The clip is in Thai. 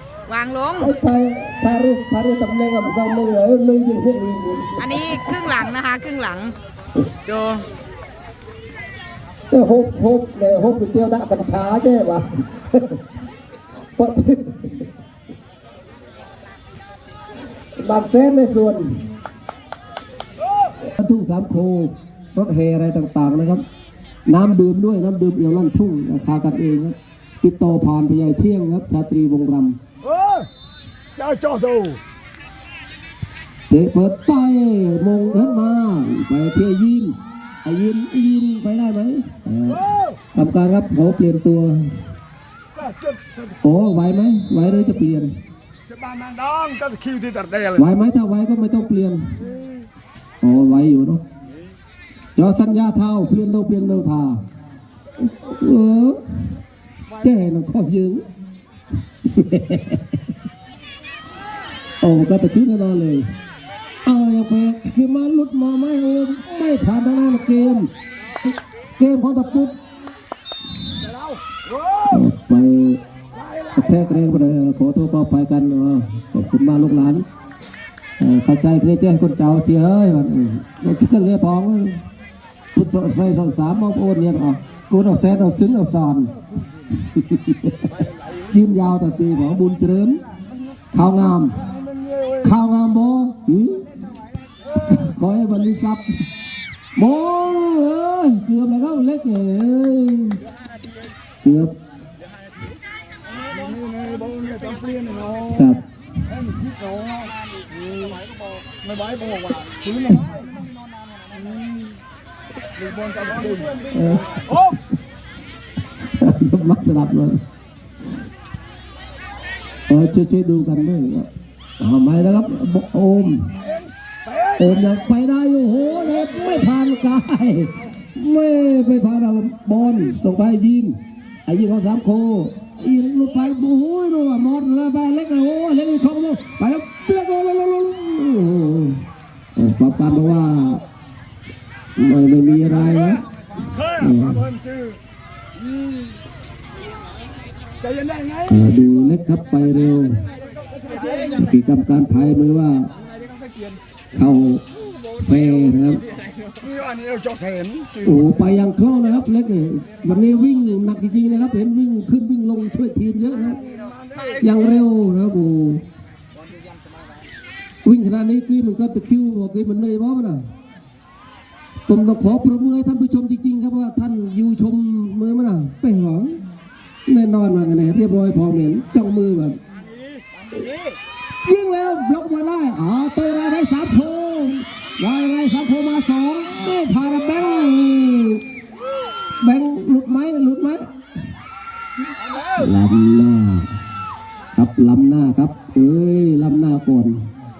วางลงไอ้ไทยทารุทารุตำแหน่งกับสองมือเอ้ยมือยิงเพื่อนยิงยิงอันนี้ครึ่งหลังนะคะ ครึ่งหลังดูเออฮบฮบเนี่ยฮบอยู่เตียวดะกัญชาใช่ปะปะบางเส้นในส่วนบรรทุกสามโครถเฮอะไรต่างๆนะครับ น้ำดื่มด้วยน้ำดื่มเอียวลั่นทุ่งราคากันเองครับติดต่อผ่านพยายเที่ยงครับ ชาตรีวงรำเออเจ้าจ้อดูเตะเปิดไปมงขึ้นมา ไปเที่ยยินไอยินยินไปได้ไหมออเออกรรมการครับขอเปลี่ยนตัว โอ้ไหวไหมไหวหรือจะเปลี่ยนจะบ้านนดองก็คิวที่ตัดได้เลยไหวไหมถ้าไหวก็ไม่ต้องเปลี่ยนโอ้ไหวอยู่เนาะจอสัญญาเท่าเปลี่ยนโนเปลี่ยนโนทาเออแจ้น้องข้อยืง โอ้ก็ตะคิดแน่นอนเลยเอาอย่างไปคือมาลุดมาไม่เออไม่ผ่านทางด้าเกม เกมของตะปุดเราโอ้ไปแทกแรงไปเลยขอโทษขอไปกันขอบคุณมากลูกหลานเข้าใจเครียดแจ้คนเจ้าเจียเอ้ยมันเออเราจะขึ้นเรือพองพุทธใส่สองสามมองโอนเนี่ยอ๋อกูเอาแซดเอาซึ้งเอาสอนยืนยาวแต่ตีบอกบุญเจริญข่าวงาม ขอให้บรรลุทรัพย์โบเอ้ยเกือบแล้วครับเล็กเอ้ยเกือบนี่ในบอลเนี่ยต้องเปลี่ยเนาะครับให้มันคิดเนาะไม่ไหวบอกว่าซื้อไม่ได้ลูกบอลจะดึงเออโอ้สมัครสลับเลยเออช่วยดูกันด้วยว่าเอาไม่แล้วครับโอม โอมยังไปได้อยู่โหเล็ไม่ผ่านกายไม่ไปผ่านบอลส่งไปยินไอ้ยินเขาสามโคยินลูกไปโอ้โหดูว่ามอดแล้วไปเล็กเลยโอ้เล็กอีกองลูกไปแล้วเปลี่ยนโอ้โหโอ้ปรับปามบอกว่าไม่ไม่มีอะไรนะเคยมาเพิ่มชื่อจะยังได้ไงดูเล็กครับไปเร็วปีกรรมการภายมือว่า เข้าเฟร์นะครับนี่อันนี้เอาจอแสนจืดโอ้ไปยังคล่องนะครับเล็กเนี่ยวันนี้วิ่งหนักจริงๆนะครับ เห็นวิ่งขึ้นวิ่งลงช่วยทีมเยอะนะครับยังเร็วนะครับโอ้วิ่งขนาดนี้กี้มันก็ตะคริวบอกกี้มันเหนื่อยบ้ามันอะผมต้องขอประมือให้ท่านผู้ชมจริงๆ ครับว่าท่านอยู่ชมมือมันอะไปหวังแน่นอนว่าไงเนี่ยเรียบร้อยพอเหม็นจ้องมือแบบยิงแล้วบล็อกมาได้อ๋อเต มาสองไม่ผ่านแบงค์แบงค์หลุดไหมหลุดไหมล้ำหน้า ครับล้ำหน้าครับ เอ้ยล้ำหน้าก่อน